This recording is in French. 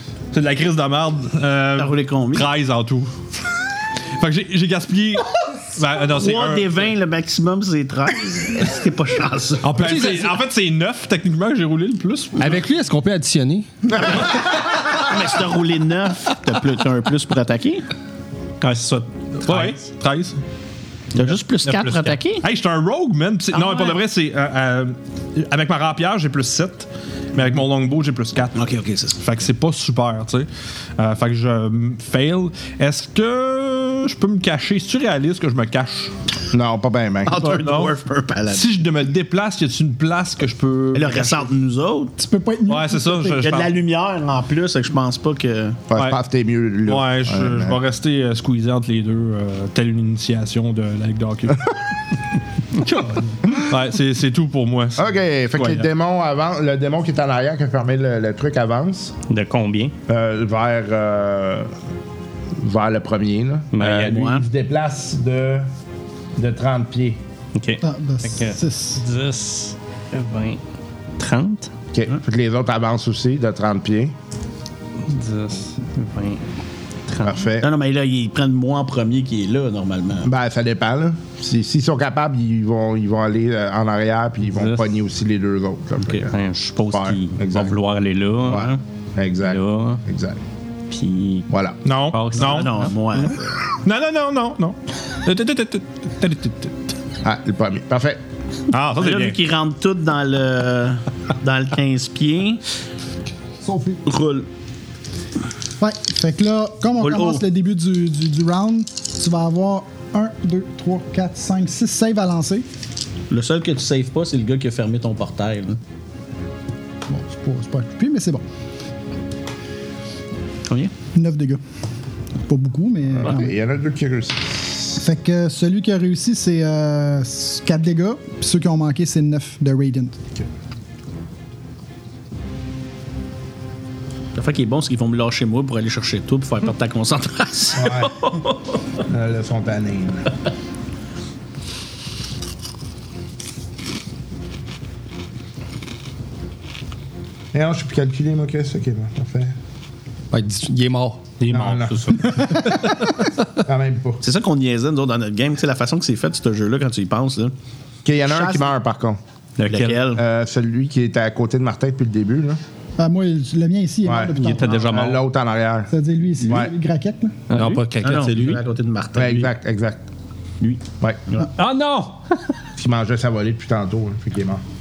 C'est de la crise de merde. Euh, T'as roulé combien? 13 en tout. fait que j'ai j'ai gaspillé... Ben, non, c'est 3 un. des 20, le maximum, c'est 13. Est-ce que t'es pas chanceux? On peut Ben, c'est- en fait, c'est 9 techniquement que j'ai roulé le plus. Avec lui, est-ce qu'on peut additionner? Ah, Mais si t'as roulé 9, t'as plus- t'as un plus pour attaquer. Ouais, c'est ça. Ouais, 13. T'as juste plus 4 plus pour quatre. attaquer. Hey, j'étais un rogue, man. Pis c'est- Ah non, mais pour ouais. de vrai, c'est. euh, euh, avec ma rapière, j'ai plus 7. Mais avec mon longbow, j'ai plus 4. Ok, ok, c'est ça. Fait que c'est pas super, tu sais. Euh, fait que je euh, fail. Est-ce que je peux me cacher? C'est-tu réaliste que je me cache? Non, pas bien, mec. Entre un non. dwarf et un paladin. Si je me déplace, y a-tu une place que je peux. Le ressemble nous autres. Tu peux pas être mieux. Ouais, c'est ça. Je, Il y je a de la pense- lumière en plus, fait que je pense pas que. Ouais, Ouais. Je pense que t'es mieux là. Ouais, je, Euh, je vais mais- rester euh, squeezé entre les deux, euh, telle une initiation de la Ligue de hockey. ouais, c'est, c'est tout pour moi. Ok, fait que les Incroyable. démons avan- le démon qui est en arrière, qui a fermé le, le truc, avance De combien? euh, vers, euh, vers le premier. Là. Ben, Euh, il y a lui, moi. il se déplace de, de 30 pieds. OK. Ah, ben, Fait que- six. 10, 20, 30. Ok, fait que les autres avancent aussi de 30 pieds. 10, 20, 30. Parfait. Non, non, mais là, ils prennent moi en premier qui est là, normalement. Ben, ça dépend. là. Si- S'ils sont capables, ils vont, ils vont aller euh, en arrière puis ils vont Dix. pogner aussi les deux autres. là. Fait que- Enfin, je suppose Ouais, qu'ils exact. vont vouloir aller là. hein, Ouais. Exact. Là. Exact. Puis. Voilà. Non, Ah, c'est- non, Ah non, moi. Non, non, non, non, non. Ah, le premier. Parfait. Ah, ça c'est Là, bien. vu qu'ils rentrent tous dans le, dans le 15 pieds, Sauf lui. roule. Ouais, fait que là, comme on Roule commence haut. le début du, du, du round, tu vas avoir 1, 2, 3, 4, 5, 6 saves à lancer. Le seul que tu saves pas, c'est le gars qui a fermé ton portail. là. Bon, c'est pas, c'est pas coupé, mais c'est bon. Combien? 9 dégâts. Pas beaucoup, mais. quand Ok, même. Il y en a deux qui réussissent. Fait que celui qui a réussi, c'est 4 dégâts, puis ceux qui ont manqué, c'est 9 de Radiant. La fois qui est bon, c'est qu'ils vont me lâcher moi pour aller chercher toi pour faire perdre ta concentration. Euh, le sont tannés, là. Et Eh non, je suis plus calculé, moi, que ça, ok, bon, parfait. Ouais, dis- il est mort. Il est Non, mort, non. c'est ça. Quand même pas. C'est ça qu'on niaisait, nous autres, dans notre game. C'est la façon que c'est fait, ce jeu-là, quand tu y penses. Là. Ok, il y en a un Chasse- qui meurt, par contre. Lequel? Euh, celui qui était à côté de Martin depuis le début, là. Ah, moi, le mien ici, il est mort Ouais, depuis Il tantôt. était déjà Euh, mort. L'autre en arrière. C'est-à-dire lui ici, Ouais. lui, le graquette, là. non, pas Ah quelqu'un, non, c'est lui. à côté de Martin. Ouais, exact, exact. Lui. Ouais. Ah non! Qui mangeait sa volée depuis tantôt, là, fait qu'il est mort.